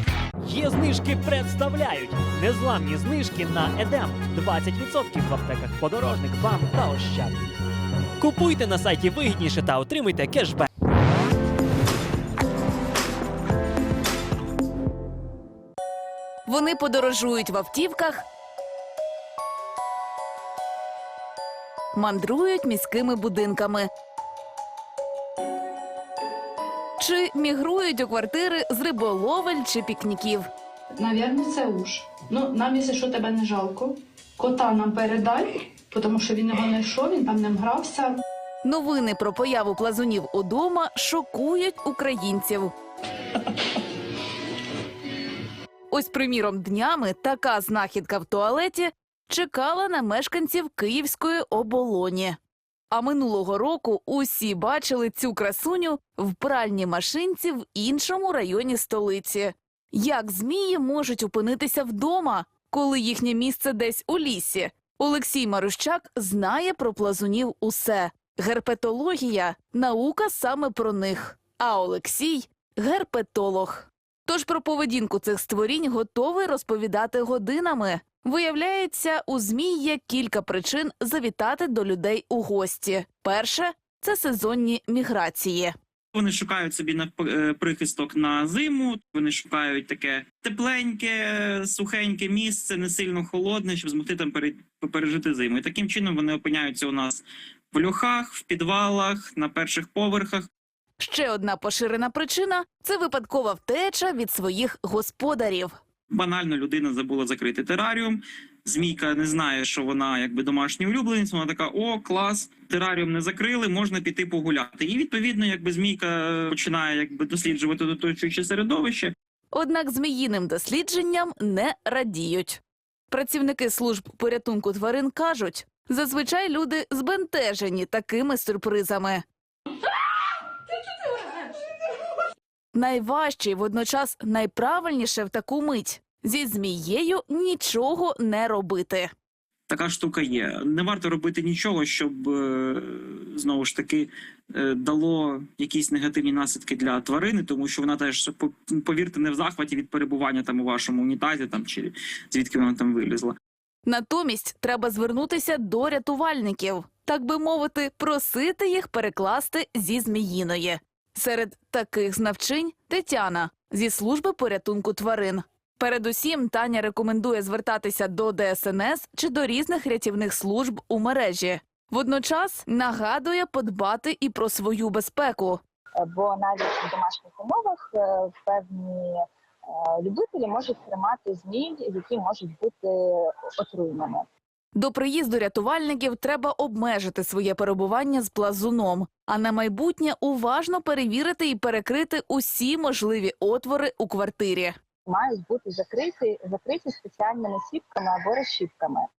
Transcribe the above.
Є знижки представляють незламні знижки на Едем 20% в аптеках подорожник вам та ощад. Купуйте на сайті вигідніше та отримуйте кешбек. Вони подорожують в автівках, мандрують міськими будинками. Чи мігрують у квартири з риболовель чи пікніків. Навірно, це уж. Ну, нам, якщо що, тебе не жалко. Кота нам передай, тому що він його знайшов, він там ним грався. Новини про появу плазунів удома шокують українців. Ось, приміром, днями така знахідка в туалеті чекала на мешканців Київської оболоні. А минулого року усі бачили цю красуню в пральній машинці в іншому районі столиці. Як змії можуть опинитися вдома, коли їхнє місце десь у лісі? Олексій Марущак знає про плазунів усе. Герпетологія наука саме про них. А Олексій герпетолог. Тож про поведінку цих створінь готовий розповідати годинами. Виявляється, у змій є кілька причин завітати до людей у гості. Перше це сезонні міграції. Вони шукають собі на е, прихисток на зиму. Вони шукають таке тепленьке, сухеньке місце, не сильно холодне, щоб змогти там пере- пережити зиму. І таким чином вони опиняються у нас в льохах, в підвалах, на перших поверхах. Ще одна поширена причина це випадкова втеча від своїх господарів. Банально людина забула закрити тераріум. Змійка не знає, що вона якби домашній улюбленець. Вона така: о, клас, тераріум не закрили, можна піти погуляти. І відповідно, якби змійка е, починає якби досліджувати оточуюче середовище. Однак зміїним дослідженням не радіють. Працівники служб порятунку тварин кажуть, зазвичай люди збентежені такими сюрпризами. Найважче і водночас найправильніше в таку мить зі змією нічого не робити. Така штука є. Не варто робити нічого, щоб е, знову ж таки е, дало якісь негативні наслідки для тварини, тому що вона теж повірте не в захваті від перебування там у вашому унітазі, там чи звідки вона там вилізла. Натомість треба звернутися до рятувальників, так би мовити, просити їх перекласти зі зміїної. Серед таких знавчинь Тетяна зі служби порятунку тварин. Передусім, Таня рекомендує звертатися до ДСНС чи до різних рятівних служб у мережі. Водночас нагадує подбати і про свою безпеку. бо навіть в домашніх умовах е, певні е, любителі можуть тримати змій, які можуть бути отруйними. До приїзду рятувальників треба обмежити своє перебування з плазуном, а на майбутнє уважно перевірити і перекрити усі можливі отвори у квартирі. Мають бути закриті, закриті спеціальними сітками або розшивками.